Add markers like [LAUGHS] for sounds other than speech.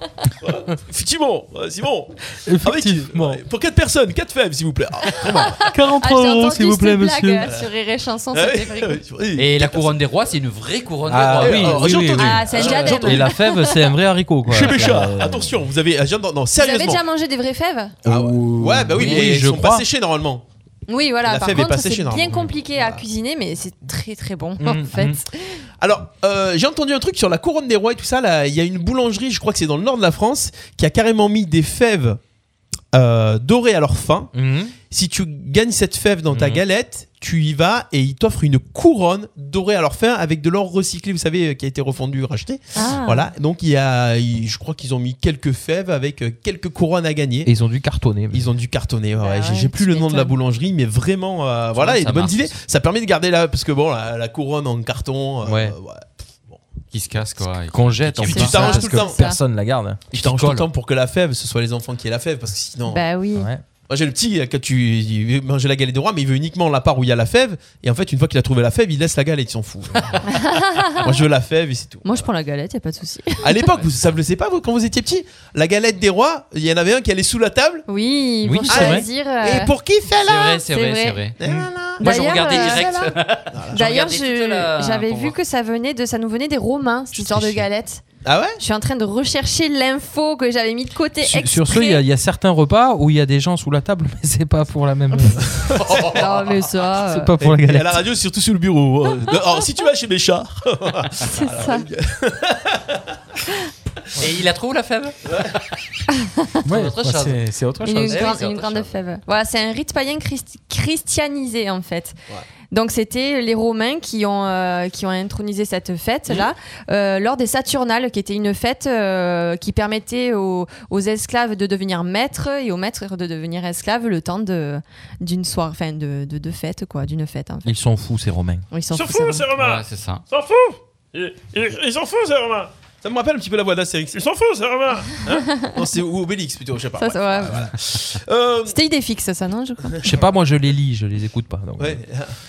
Ouais. Effectivement, ouais, c'est bon. Avec, Effectivement. ouais, pour 4 personnes, 4 femmes, s'il vous plaît. Ah, vraiment. Ah, 43 j'ai euros, entendu s'il vous cette plaît, blague, monsieur. euh, Sur Rire et Chanson, Ah c'était oui, vrai. oui, oui. Et la couronne des rois, c'est une vraie couronne des Ah rois. Oh. oui, alors, oui, j'ai oui, entendu. oui. Ah, c'est un J'ai diadème. entendu. Et la fève, c'est un vrai haricot. Quoi. Chez Béchard, Euh, attention, vous avez. ah, j'ai- Non, non, Vous avez [LAUGHS] sérieusement. déjà mangé des vraies fèves Ah ouais. Ouais, bah oui, Oui, mais ils je sont pas crois. séchés normalement. Oui, voilà. La Par fève est contre, passée chez c'est bien Normand. compliqué à cuisiner, mais c'est très très bon en Mm, fait. mm. Alors, euh, j'ai entendu un truc sur la couronne des rois et tout ça. là. Il y a une boulangerie, je crois que c'est dans le nord de la France, qui a carrément mis des fèves euh, dorés à leur faim. Mhm. Si tu gagnes cette fève dans ta galette, tu y vas et ils t'offrent une couronne dorée à leur faim avec de l'or recyclé, vous savez, euh, qui a été refondu, racheté. Ah. Voilà. Donc il y a, il- je crois qu'ils ont mis quelques fèves avec euh, quelques couronnes à gagner. Et ils ont dû cartonner. Ils ont dû cartonner. ouais, ouais, J'ai j'ai plus le nom de la boulangerie, mais vraiment, euh, voilà, vois, et ça de bonnes marche, idées. Ça permet de garder là, parce que bon, la, la couronne en carton. euh, Ouais. Qui se casse quoi. et Qu'on qui- jette qui- en tu plus, t'arranges parce tout le que temps. Personne la garde. Tu t'arranges tout le temps pour que la fève, ce soit les enfants qui aient la fève, parce que sinon. Bah oui. Moi j'ai le petit, euh, quand tu il veut manger la galette de roi, mais il veut uniquement la part où il y a la fève. Et en fait, une fois qu'il a trouvé la fève, il laisse la galette, il [LAUGHS] s'en fout. Moi je veux la fève et c'est tout. Moi, je prends la galette, y a pas de souci. À l'époque, vous ne le savez pas, vous, quand vous étiez petit, la galette des rois, il y en avait un qui allait sous la table. [LAUGHS] Oui, Oui, pour c'est vrai. choisir. euh, Et pour qui C'est celle-là vrai, c'est vrai, c'est vrai. Moi, je D'ailleurs, regardais euh, direct. [LAUGHS] D'ailleurs, Je je- regardais toute la- j'avais pour vu voir. que ça venait de, ça nous venait des Romains, cette histoire de galette. Ah ouais Je suis en train de rechercher l'info que j'avais mis de côté. Sur, exprès. sur ce, il y, a- il y a certains repas où il y a des gens sous la table, [LAUGHS] mais c'est pas pour [LAUGHS] la même. [LAUGHS] Ah, mais ça. euh, c'est pas pour la Et galette. à la radio, surtout sur le [LAUGHS] bureau. Euh, Alors, si tu vas chez mes chats. C'est ça. Et il la trouve la fève Ouais, autre bah, chose. c'est- c'est autre Une, chose. Eh oui, grande- c'est une autre grande chose. fève. Voilà, c'est hein, un rite païen christi- christianisé en fait. Donc c'était les Romains qui ont euh, qui ont intronisé cette fête là lors des Saturnales, qui était une fête euh, qui permettait aux, aux esclaves de devenir maîtres et aux maîtres de devenir esclaves le temps de d'une soirée, enfin de, de, de fête quoi, d'une fête en fait. Ils sont fous, ces Romains. Ils hein. s'en S'en foutent, fout, ça ces va. Romains Ouais, c'est ça. S'en fout Ils ils- ils s'en foutent, ces Romains Ça me rappelle un petit peu la voix d'Astérix. Ils s'en foutent, ces Romains Non, c'est ou Obélix plutôt, je sais pas. Ça, Ouais. ça, ouais. Euh, C'était idée fixe ça non je [LAUGHS] crois. Je sais pas, moi je les lis, je les écoute pas. donc, ouais, euh,